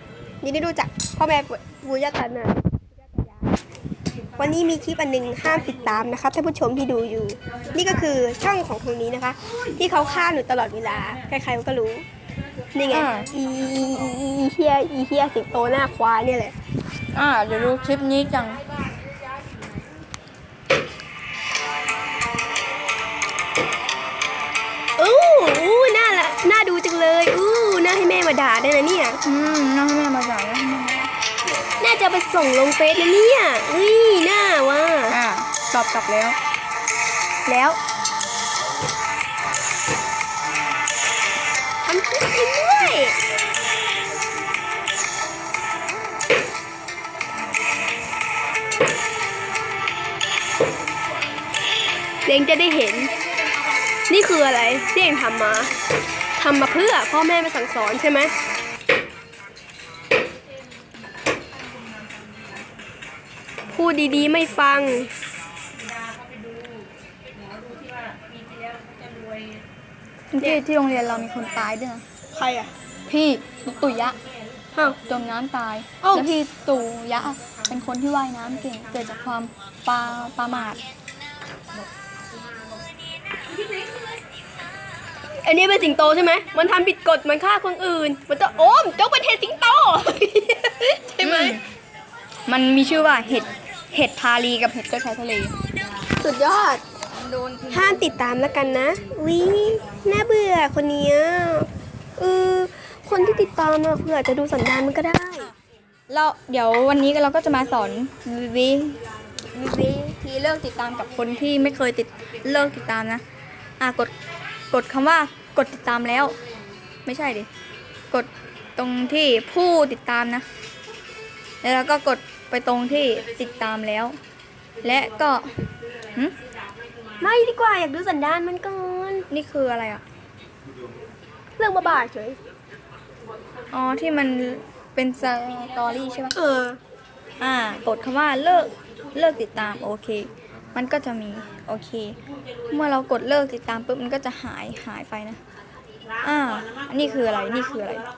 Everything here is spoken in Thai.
ยินดีรู้จักพ่อแม่บุญญาตานาวันนี้มีคลิปอันหนึ่งห้ามติดตามนะคะท่านผู้ชมที่ดูอยู่ นี่ก็คือช่องของทางนี้นะคะ ที่เขาฆ่าหนูตลอดเวลา ใครๆก็รู้ นี่ไงอ่าอีอีอีอีอีเฮียอีเฮียสิงโตหน้าควายเนี่ยแหละ อ่าเดี๋ยวดูคลิปนี้จัง ด่าได้นะเนี่ย อืมน่าให้แม่มาจ่ายนะให้แม่มาน่าจะไปส่งลงเฟซนะเนี่ยอุ้ยน่าว่า อ่าตอบกลับแล้ว แล้วทำคลิปเองด้วยเด็กจะได้เห็น นี่คืออะไรที่เองทำมา ทำมาเพื่อพ่อแม่มาสั่งสอนใช่ไหมพูดดีๆไม่ฟังที่ที่โรงเรียนเรามีคนตายด้วยนะใครอะ พี่ตุยยะอ้าวจมน้ำตายเอ้าแล้วพี่ตุยะ เป็นคนที่ว่ายน้ำเก่ง เกิดจากความปลาปลาหมาด อันนี้เป็นสิงโตใช่ไหม มันทำผิดกฎ มันฆ่าคนอื่น มันจะโอมเจ้าเป็นเห็ดสิงโต ใช่ไหมอืมันมีชื่อว่าเห็ด เห็ดพาลีกับเห็ดกระชายทะเล สุดยอด ห้ามติดตามแล้วกันนะ วิน่าเบื่อคนเนี้ยเออคนที่ติดตามอะเผื่อจะดูสันดานมันก็ได้ เราเดี๋ยววันนี้เราก็จะมาสอนวิวิวิธีเลิกติดตามกับคนที่ไม่เคยติดเลิกติดตามนะ อะกด กดคำว่ากดติดตามแล้ว ไม่ใช่ดิกดตรงที่ผู้ติดตามนะ แล้วก็กดไปตรงที่ติดตามแล้ว และก็หึไม่ดีกว่าอยากดูสันดานมันก่อน นี่คืออะไรอะเรื่องบ้าๆเฉยอ๋อที่มันเป็นสตอรี่ใช่ปะเออ อ่ากดคำว่าเลิกเลิกติดตามโอเค มันก็จะมีโอเค เมื่อเรากดเลิกติดตามปุ๊บมันก็จะหายหายไปนะอ่าอันนี้คืออะไรนี่คืออะไร